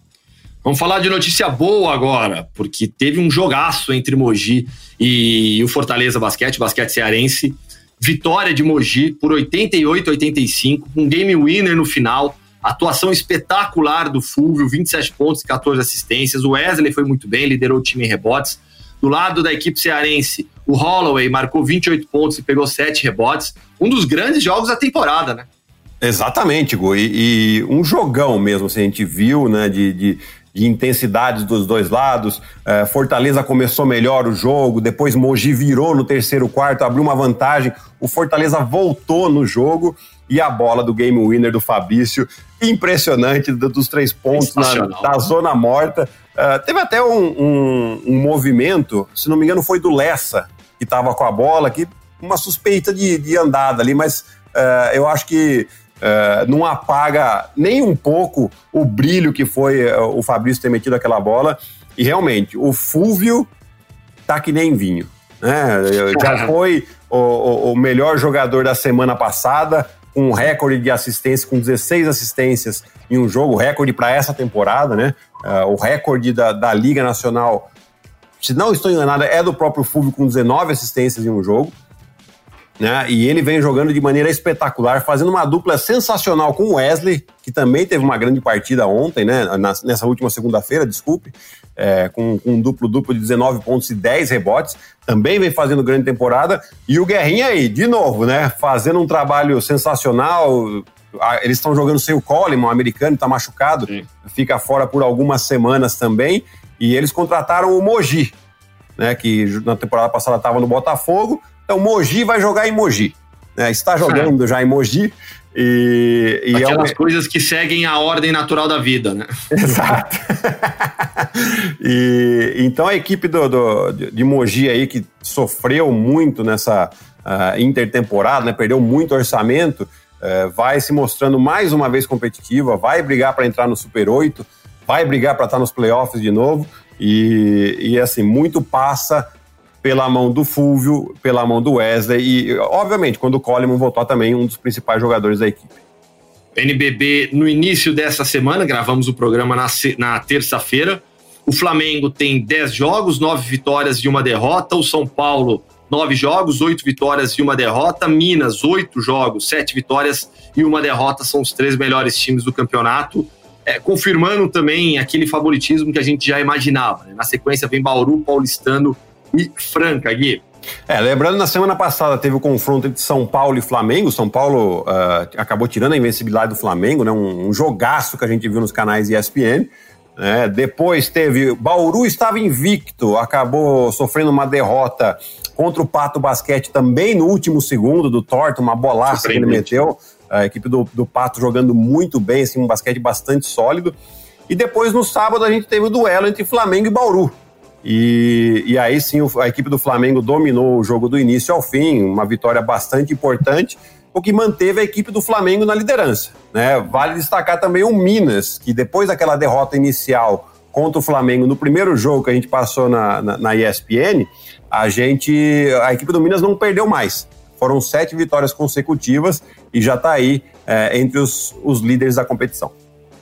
Vamos falar de notícia boa agora, porque teve um jogaço entre Mogi e o Fortaleza Basquete, basquete cearense. Vitória de Mogi por 88 85, um game winner no final. Atuação espetacular do Fulvio, 27 pontos e 14 assistências. O Wesley foi muito bem, liderou o time em rebotes. Do lado da equipe cearense, o Holloway marcou 28 pontos e pegou 7 rebotes. Um dos grandes jogos da temporada, né? Exatamente, Go. E, e um jogão mesmo, assim, a gente viu, né, de, de, de intensidades dos dois lados. É, Fortaleza começou melhor o jogo, depois Mogi virou no terceiro quarto, abriu uma vantagem. O Fortaleza voltou no jogo e a bola do game winner do Fabrício, impressionante, dos três pontos na, da zona morta. Uh, teve até um, um, um, movimento, se não me engano, foi do Lessa, que estava com a bola, que uma suspeita de, de andada ali, mas uh, eu acho que uh, não apaga nem um pouco o brilho que foi o Fabrício ter metido aquela bola. E realmente, o Fúvio tá que nem vinho. Né? Já foi o, o, o melhor jogador da semana passada, com um recorde de assistência, com 16 assistências em um jogo, recorde para essa temporada, né? Uh, o recorde da, da Liga Nacional, se não estou enganado, é do próprio Fulvio com 19 assistências em um jogo. Né? E ele vem jogando de maneira espetacular, fazendo uma dupla sensacional com o Wesley, que também teve uma grande partida ontem, né? nessa última segunda-feira, desculpe, é, com, com, um duplo-duplo de 19 pontos e 10 rebotes, também vem fazendo grande temporada. E o Guerrinha aí, de novo, né? Fazendo um trabalho sensacional. Eles estão jogando sem o Coleman, o americano, está machucado, Sim. fica fora por algumas semanas também. E eles contrataram o Mogi, né? Que na temporada passada estava no Botafogo então, Mogi vai jogar em Mogi. Né? Está jogando já em Mogi. E, e Aquelas é coisas que seguem a ordem natural da vida, né? Exato. e, então a equipe do, do, de Mogi aí, que sofreu muito nessa uh, intertemporada, né? perdeu muito orçamento, uh, vai se mostrando mais uma vez competitiva, vai brigar para entrar no Super 8, vai brigar para estar nos playoffs de novo. E, e assim, muito passa pela mão do Fúvio, pela mão do Wesley e, obviamente, quando o Coleman voltou também, um dos principais jogadores da equipe. NBB, no início dessa semana, gravamos o programa na, na terça-feira. O Flamengo tem 10 jogos, 9 vitórias e uma derrota. O São Paulo, 9 jogos, 8 vitórias e uma derrota. Minas, 8 jogos, 7 vitórias e uma derrota. São os três melhores times do campeonato. É, confirmando também aquele favoritismo que a gente já imaginava. Né? Na sequência vem Bauru, Paulistano e Franca, Gui. É, lembrando, na semana passada teve o confronto entre São Paulo e Flamengo. São Paulo uh, acabou tirando a invencibilidade do Flamengo, né? Um, um, jogaço que a gente viu nos canais ESPN. Né? Depois teve. Bauru estava invicto, acabou sofrendo uma derrota contra o Pato Basquete também no último segundo do Torto, uma bolaça que ele meteu. A equipe do, do Pato jogando muito bem, assim, um basquete bastante sólido. E depois, no sábado, a gente teve o duelo entre Flamengo e Bauru. E, e aí sim a equipe do Flamengo dominou o jogo do início ao fim, uma vitória bastante importante, o que manteve a equipe do Flamengo na liderança. Né? Vale destacar também o Minas, que depois daquela derrota inicial contra o Flamengo no primeiro jogo que a gente passou na, na, na ESPN, a gente, a equipe do Minas não perdeu mais. Foram sete vitórias consecutivas e já está aí é, entre os, os líderes da competição.